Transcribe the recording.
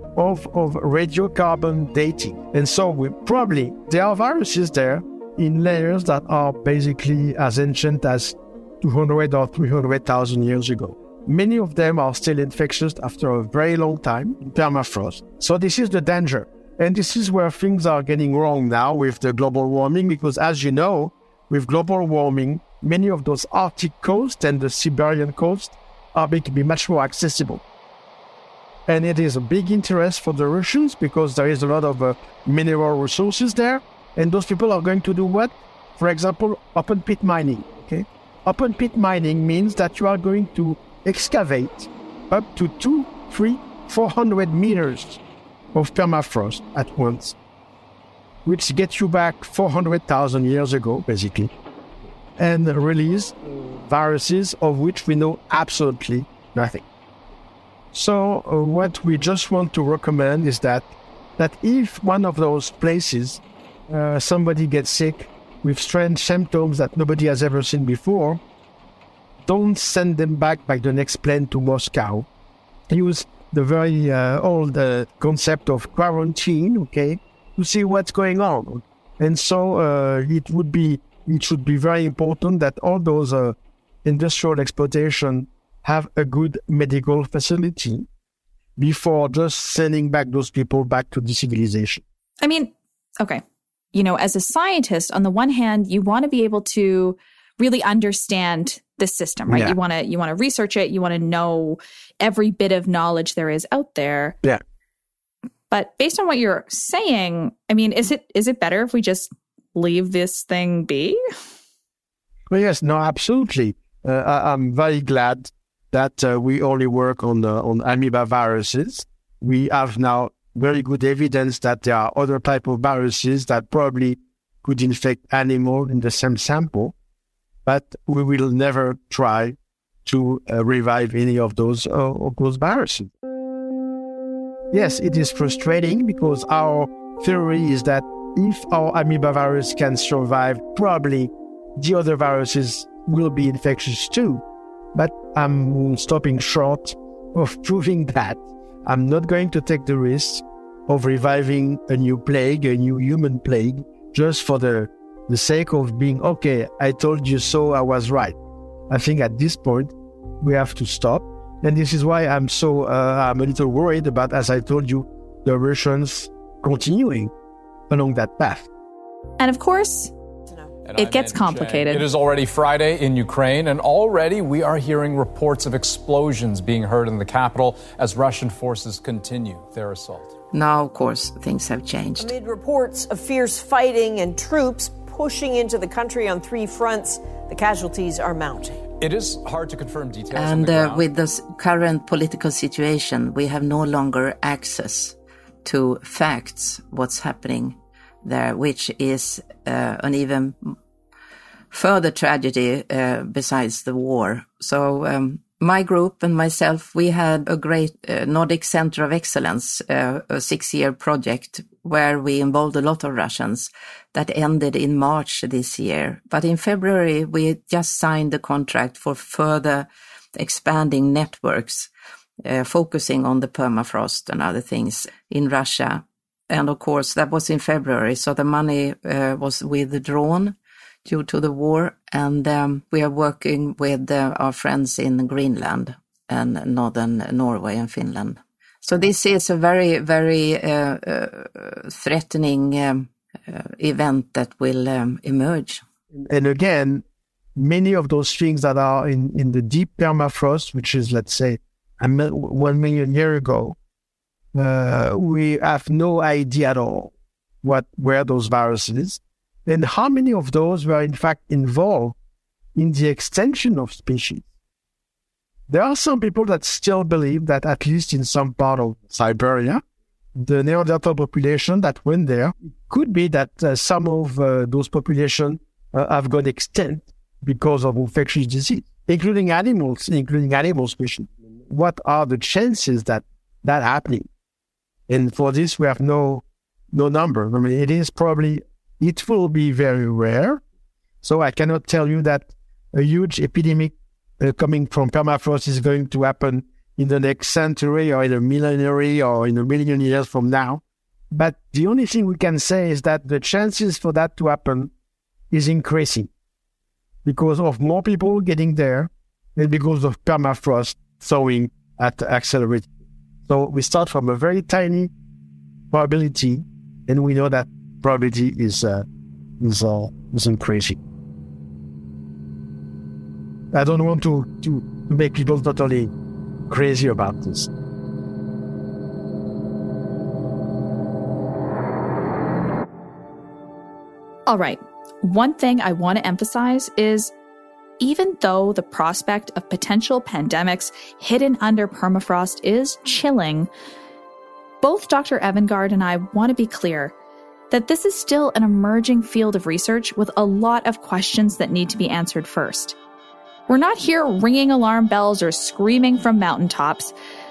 of, of radiocarbon dating. And so we probably, there are viruses there in layers that are basically as ancient as 200 or 300,000 years ago. Many of them are still infectious after a very long time permafrost. So this is the danger. And this is where things are getting wrong now with the global warming, because as you know, with global warming, many of those Arctic coasts and the Siberian coast are going to be much more accessible. And it is a big interest for the Russians because there is a lot of uh, mineral resources there. And those people are going to do what? For example, open pit mining. Okay, open pit mining means that you are going to excavate up to two, three, four hundred meters of permafrost at once, which gets you back 400,000 years ago, basically, and release viruses of which we know absolutely nothing. So, uh, what we just want to recommend is that that if one of those places uh, somebody gets sick with strange symptoms that nobody has ever seen before, don't send them back by the next plane to Moscow. Use the very uh, old uh, concept of quarantine, okay, to see what's going on. And so uh, it would be, it should be very important that all those uh, industrial exploitation have a good medical facility before just sending back those people back to the civilization. I mean, okay. You know, as a scientist, on the one hand, you want to be able to really understand the system, right? Yeah. You want to you want to research it, you want to know every bit of knowledge there is out there. Yeah. But based on what you're saying, I mean, is it is it better if we just leave this thing be? Well, yes, no, absolutely. Uh, I, am very glad that uh, we only work on the, on amoeba viruses. We have now very good evidence that there are other type of viruses that probably could infect animal in the same sample but we will never try to uh, revive any of those uh, of those viruses. Yes, it is frustrating because our theory is that if our amoeba virus can survive, probably the other viruses will be infectious too. But I'm stopping short of proving that. I'm not going to take the risk of reviving a new plague, a new human plague, just for the the sake of being, okay, I told you so, I was right. I think at this point, we have to stop. And this is why I'm so, uh, I'm a little worried about, as I told you, the Russians continuing along that path. And of course, and it I'm gets complicated. It is already Friday in Ukraine, and already we are hearing reports of explosions being heard in the capital as Russian forces continue their assault. Now, of course, things have changed. Amid reports of fierce fighting and troops pushing into the country on three fronts. The casualties are mounting. It is hard to confirm details. And uh, with this current political situation, we have no longer access to facts, what's happening there, which is uh, an even further tragedy uh, besides the war. So um, my group and myself, we had a great uh, Nordic Center of Excellence, uh, a six-year project where we involved a lot of Russians that ended in March this year. But in February, we just signed the contract for further expanding networks, uh, focusing on the permafrost and other things in Russia. And of course, that was in February. So the money uh, was withdrawn due to the war. And um, we are working with uh, our friends in Greenland and northern Norway and Finland. So this is a very, very uh, uh, threatening um, event that will um, emerge. And again, many of those things that are in, in the deep permafrost, which is, let's say, one million year ago, uh, we have no idea at all what where those viruses and how many of those were in fact involved in the extension of species. There are some people that still believe that at least in some part of Siberia, the Neanderthal population that went there, it could be that uh, some of uh, those population uh, have gone extinct because of infectious disease, including animals, including animal species. What are the chances that that happening? And for this, we have no no number. I mean, it is probably it will be very rare. So I cannot tell you that a huge epidemic uh, coming from permafrost is going to happen in the next century or in a millenary or in a million years from now. But the only thing we can say is that the chances for that to happen is increasing because of more people getting there and because of permafrost thawing at accelerate. So we start from a very tiny probability and we know that probability is, uh, is, uh, is increasing. I don't want to, to make people totally crazy about this. All right. One thing I want to emphasize is even though the prospect of potential pandemics hidden under permafrost is chilling, both Dr. Evangard and I want to be clear that this is still an emerging field of research with a lot of questions that need to be answered first. We're not here ringing alarm bells or screaming from mountaintops,